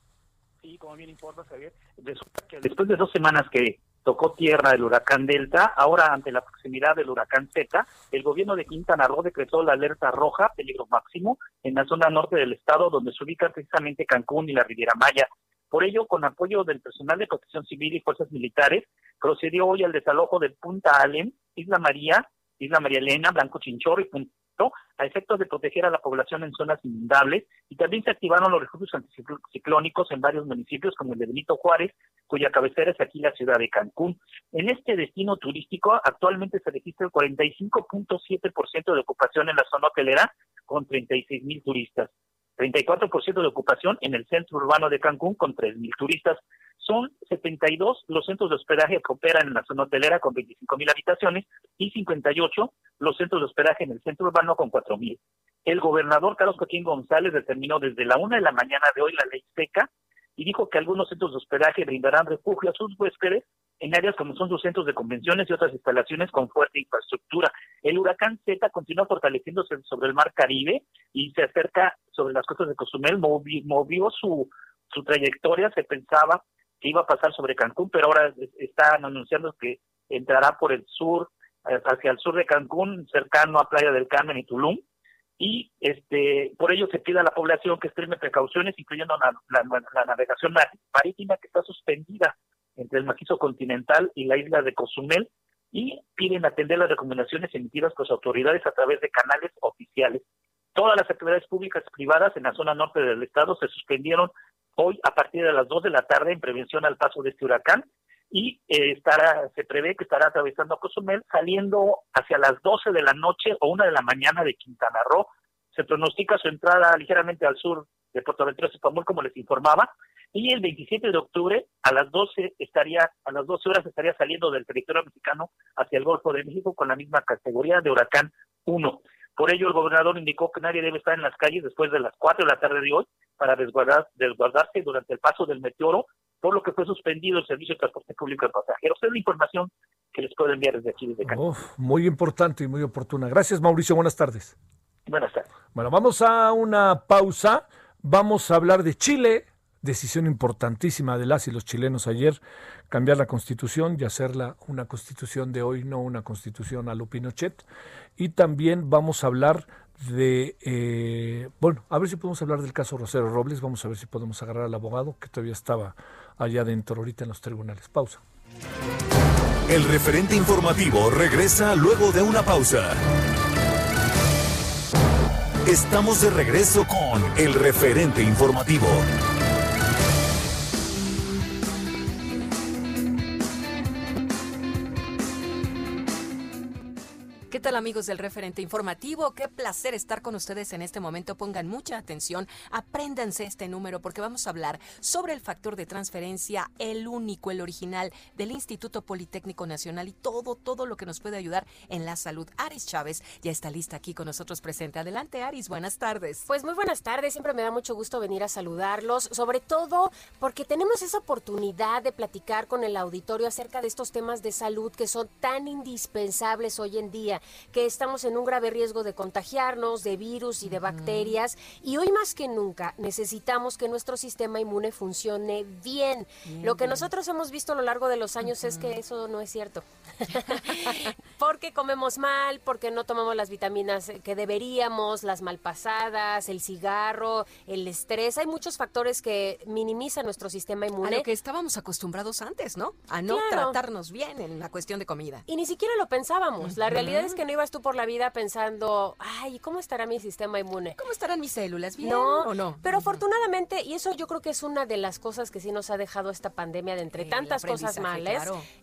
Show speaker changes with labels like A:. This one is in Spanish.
A: Sí, como bien importa, Javier, después de dos semanas que tocó tierra el huracán Delta, ahora ante la proximidad del huracán Z, el gobierno de Quintana Roo decretó la alerta roja, peligro máximo, en la zona norte del estado, donde se ubica precisamente Cancún y la Riviera Maya. Por ello, con apoyo del personal de protección civil y fuerzas militares, procedió hoy al desalojo de Punta Alem, Isla María, Isla María Elena, Blanco Chinchorro y efecto a efectos de proteger a la población en zonas inundables y también se activaron los refugios anticiclónicos en varios municipios como el de Benito Juárez, cuya cabecera es aquí la ciudad de Cancún. En este destino turístico actualmente se registra el 45.7% de ocupación en la zona hotelera con 36 mil turistas. 34% de ocupación en el centro urbano de Cancún con 3.000 turistas. Son 72 los centros de hospedaje que operan en la zona hotelera con 25.000 habitaciones y 58 los centros de hospedaje en el centro urbano con 4.000. El gobernador Carlos Joaquín González determinó desde la una de la mañana de hoy la ley seca y dijo que algunos centros de hospedaje brindarán refugio a sus huéspedes en áreas como son sus centros de convenciones y otras instalaciones con fuerte infraestructura. El huracán Z continúa fortaleciéndose sobre el mar Caribe y se acerca sobre las costas de Cozumel, movió, su, su trayectoria, se pensaba que iba a pasar sobre Cancún, pero ahora están anunciando que entrará por el sur, eh, hacia el sur de Cancún, cercano a Playa del Carmen y Tulum, y este por ello se pide a la población que extreme precauciones, incluyendo la, navegación marítima que está suspendida entre el macizo continental y la isla de Cozumel, y piden atender las recomendaciones emitidas por las autoridades a través de canales oficiales. Todas las actividades públicas y privadas en la zona norte del estado se suspendieron hoy a partir de las 2 de la tarde en prevención al paso de este huracán y eh, estará, se prevé que estará atravesando Cozumel saliendo hacia las 12 de la noche o 1 de la mañana de Quintana Roo. Se pronostica su entrada ligeramente al sur de Puerto Ventura Pamul, como les informaba, y el 27 de octubre a las 12 estaría a las 12 horas estaría saliendo del territorio mexicano hacia el Golfo de México con la misma categoría de huracán 1. Por ello el gobernador indicó que nadie debe estar en las calles después de las 4 de la tarde de hoy para desguardar, desguardarse durante el paso del meteoro por lo que fue suspendido el servicio de transporte público de pasajeros. Es la información que les puedo enviar desde aquí, desde Cancún.
B: muy importante y muy oportuna. Gracias, Mauricio. Buenas tardes.
A: Buenas tardes.
B: Bueno, vamos a una pausa. Vamos a hablar de Chile. Decisión importantísima de las y los chilenos ayer, cambiar la constitución y hacerla una constitución de hoy, no una constitución a lo Pinochet. Y también vamos a hablar de, eh, bueno, a ver si podemos hablar del caso Rosero Robles, vamos a ver si podemos agarrar al abogado que todavía estaba allá dentro ahorita en los tribunales. Pausa.
C: El referente informativo regresa luego de una pausa. Estamos de regreso con el referente informativo.
D: ¿Qué tal amigos del referente informativo? Qué placer estar con ustedes en este momento. Pongan mucha atención, apréndanse este número porque vamos a hablar sobre el factor de transferencia, el único, el original del Instituto Politécnico Nacional y todo, todo lo que nos puede ayudar en la salud. Aris Chávez ya está lista aquí con nosotros presente. Adelante Aris, buenas tardes.
E: Pues muy buenas tardes, siempre me da mucho gusto venir a saludarlos, sobre todo porque tenemos esa oportunidad de platicar con el auditorio acerca de estos temas de salud que son tan indispensables hoy en día que estamos en un grave riesgo de contagiarnos de virus y de bacterias y hoy más que nunca necesitamos que nuestro sistema inmune funcione bien. Lo que nosotros hemos visto a lo largo de los años es que eso no es cierto. porque comemos mal, porque no tomamos las vitaminas que deberíamos, las malpasadas, el cigarro, el estrés. Hay muchos factores que minimizan nuestro sistema inmune.
D: A lo que estábamos acostumbrados antes, ¿no? A no tratarnos bien en la cuestión de comida.
E: Y ni siquiera lo pensábamos. La realidad es que no ibas tú por la vida pensando, ay, ¿cómo estará mi sistema inmune?
D: ¿Cómo estarán mis células? ¿Bien
E: no,
D: o no?
E: Pero afortunadamente, y eso yo creo que es una de las cosas que sí nos ha dejado esta pandemia de entre tantas cosas males,